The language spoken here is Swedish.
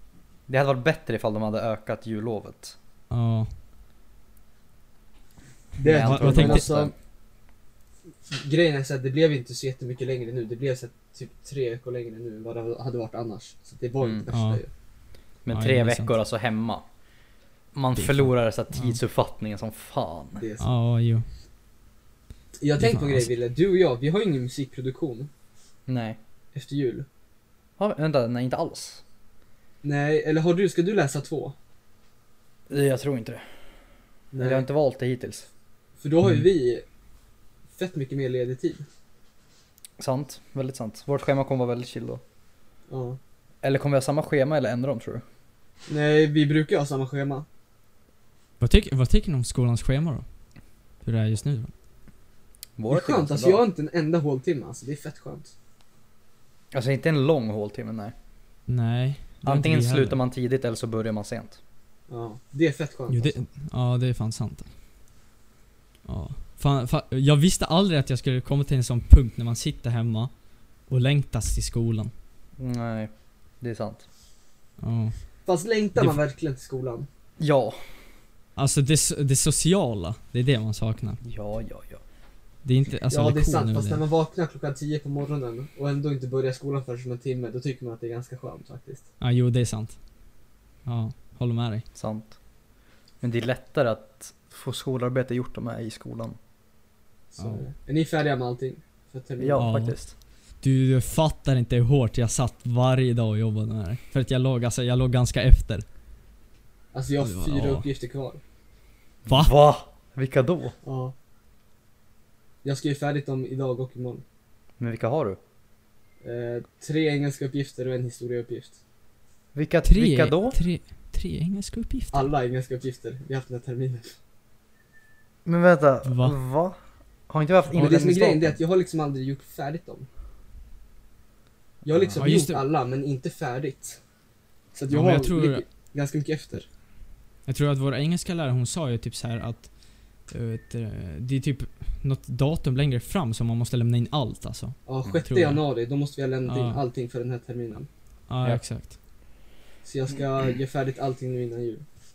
det hade varit bättre ifall de hade ökat jullovet. Ja. Det, alltså, Men jag vad- tror vad att de tänkte- måste- Grejen är så att det blev inte så jättemycket längre nu. Det blev så att typ tre veckor längre nu än vad det hade varit annars. Så det var ju Mm. inte värsta Ja. ju. Men Ja, tre det är veckor sant. alltså hemma. Man Det är förlorar så här Ja. tidsuppfattningen som fan. Det är så. Ja, jo. Jag har Det är tänkt på fan en grej alltså. Wille, du och jag, vi har ju ingen musikproduktion Nej. efter jul. Ja, vänta, nej inte alls. Nej, eller har du, ska du läsa två? Jag tror inte det. Nej. Jag har inte valt det hittills. För då har ju Mm. vi fett mycket mer ledig tid. Sant, väldigt sant. Vårt schema kommer vara väldigt chill då. Ja. Eller kommer vi ha samma schema eller ändra dem tror du? Nej, vi brukar ju ha samma schema. Vad, tycker vad tycker ni om skolans schema då? Hur det är just nu då? Det är Vårt skönt, ganska alltså bra. jag har inte en enda håltimme alltså, det är fett skönt. Alltså inte en lång håltimme nej. Nej. det har inte Antingen vi heller. slutar man tidigt eller så börjar man sent. Ja, det är fett skönt Jo, det, alltså. ja, det är fan sant. Ja. Fan, fan, jag visste aldrig att jag skulle komma till en sån punkt när man sitter hemma och längtas till skolan. Nej, det är sant. Ja. Fast längtar det- man verkligen till skolan? Ja, Alltså det, so- det sociala, det är det man saknar. ja, ja, ja. Det är inte, alltså ja, det är sant. lektioner och Fast när man vaknar klockan 10 på morgonen och ändå inte börjar skolan förrän om en timme, då tycker man att det är ganska skönt faktiskt. Ja, jo det är sant. Ja, håller med dig. Sant. Men det är lättare att få skolarbete gjort om man är i skolan. Så, Ja. Är ni färdiga med allting? För terminen? Ja, Ja. faktiskt. Du, du fattar inte hur hårt jag satt varje dag och jobbade med det. här. För att jag låg, alltså, jag låg ganska efter. Alltså jag har fyra Ja. uppgifter kvar. Va? Va? Vilka då? Ja. Jag ska ju färdigt dem idag och imorgon. Men vilka har du? Eh, tre engelska uppgifter och en historieuppgift. Vilka, Tre, vilka då? Tre, tre engelska uppgifter. Alla engelska uppgifter vi har haft den här terminen. Men vänta, Va? Har inte vi haft Men det som är grejen det är inledningsdatum? att jag har liksom aldrig gjort färdigt dem. Jag har liksom Ja, just gjort det. alla, men inte färdigt. Så att Ja, jag, men har jag tror- ligger ganska mycket efter. Jag tror att vår engelska lärare hon sa ju typ så här att eh, vet, eh, det är typ något datum längre fram som man måste lämna in allt alltså. Ja, Mm, 6 tror jag. januari, då måste vi ha lämnat in Ja. allting för den här terminen. Ja, Ja. exakt. Så jag ska göra färdigt allting nu innan jul.